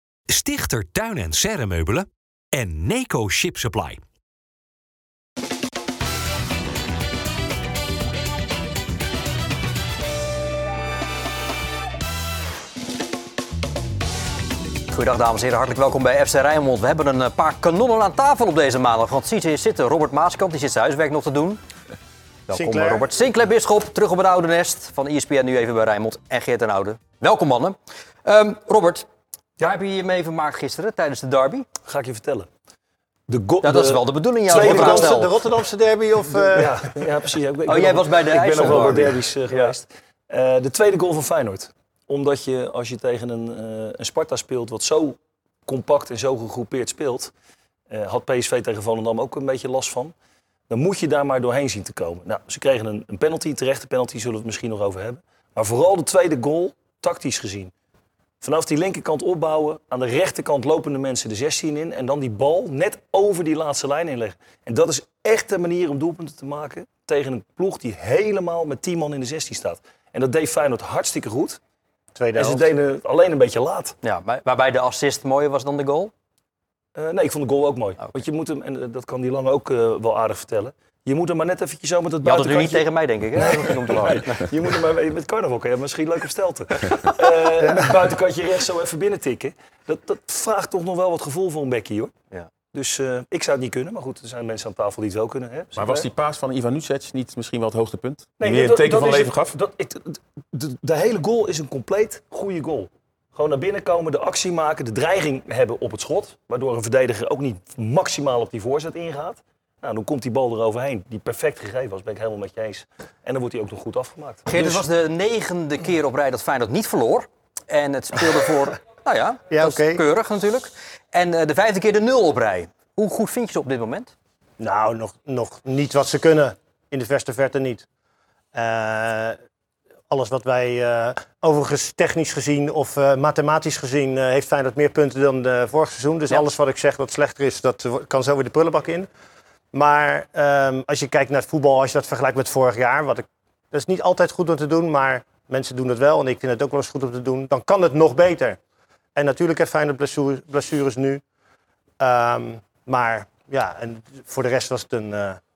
Stichter Tuin en Serremeubelen en Neco Ship Supply. Goedendag dames en heren, hartelijk welkom bij FC Rijnmond. We hebben een eh, paar kanonnen aan tafel op deze maandag. Want ziet hier zitten Robert Maaskant, die zit zijn huiswerk nog te doen. Welkom Sinclair. Robert. Sinclair Bisschop, terug op het oude nest. Van ESPN nu even bij Rijnmond. En Geert en Oude. Welkom mannen. Ehm, Robert, daar heb je je mee vermaakt gisteren tijdens de derby. Ga ik je vertellen. De go- Ja, dat is wel de bedoeling, jouw Rotterdamse, de Rotterdamse derby of... eh, Ja, ja, precies. Ik ben- Oh, jij was bij de Ik ben nog wel bij derbies eh, geweest. Eh, de tweede goal van Feyenoord. Omdat je, als je tegen een, eh, een Sparta speelt wat zo compact en zo gegroepeerd speelt... eh, had PSV tegen Volendam ook een beetje last van. Dan moet je daar maar doorheen zien te komen. Nou, ze kregen een, een penalty, terechte penalty, zullen we het misschien nog over hebben. Maar vooral de tweede goal, tactisch gezien. Vanaf die linkerkant opbouwen, aan de rechterkant lopen de mensen de 16 in... en dan die bal net over die laatste lijn inleggen. En dat is echt de manier om doelpunten te maken... tegen een ploeg die helemaal met 10 man in de 16 staat. En dat deed Feyenoord hartstikke goed. Tweede En ze helft. deden het alleen een beetje laat. Ja, maar- waarbij de assist mooier was dan de goal. Eh, nee, ik vond de goal ook mooi. Oké. Want je moet hem, en eh, dat kan die Lange ook eh, wel aardig vertellen... je moet hem maar net eventjes zo met het Je had het nu niet buitenkantje... tegen mij, denk ik. Hè? Om te lachen. Je moet hem maar met carnaval, kan je misschien leuk op stelten. Eh, met het buitenkantje rechts zo even binnen tikken. Dat, dat vraagt toch nog wel wat gevoel voor een bekkie, hoor. Ja. Dus eh, ik zou het niet kunnen, maar goed, er zijn mensen aan tafel die het wel kunnen. Hè? Maar was die paas van Ivan Nucic niet misschien wel het hoogtepunt? Nee, die weer een dat- teken dat van is leven gaf? Dat, ik, de, de hele goal is een compleet goede goal. Gewoon naar binnen komen, de actie maken, de dreiging hebben op het schot. Waardoor een verdediger ook niet maximaal op die voorzet ingaat. Nou, dan komt die bal eroverheen, die perfect gegeven was, ben ik helemaal met je eens. En dan wordt hij ook nog goed afgemaakt. Geert, het Dus- was de negende keer op rij dat Feyenoord niet verloor. En het speelde voor, nou ja, Ja, dat is keurig natuurlijk. En eh, de vijfde keer de nul op rij. Hoe goed vind je ze op dit moment? Nou, nog, nog niet wat ze kunnen. In de verste verte niet. Eh, alles wat wij, eh, overigens technisch gezien of eh, mathematisch gezien, eh, heeft Feyenoord meer punten dan de vorig seizoen. Dus Ja. alles wat ik zeg dat slechter is, dat kan zo weer de prullenbak in. Maar ehm, als je kijkt naar het voetbal, als je dat vergelijkt met vorig jaar, wat ik, dat is niet altijd goed om te doen, maar mensen doen het wel en ik vind het ook wel eens goed om te doen, dan kan het nog beter. En natuurlijk heeft Feyenoord blessures, blessures nu. Ehm, maar ja, en voor de rest was het een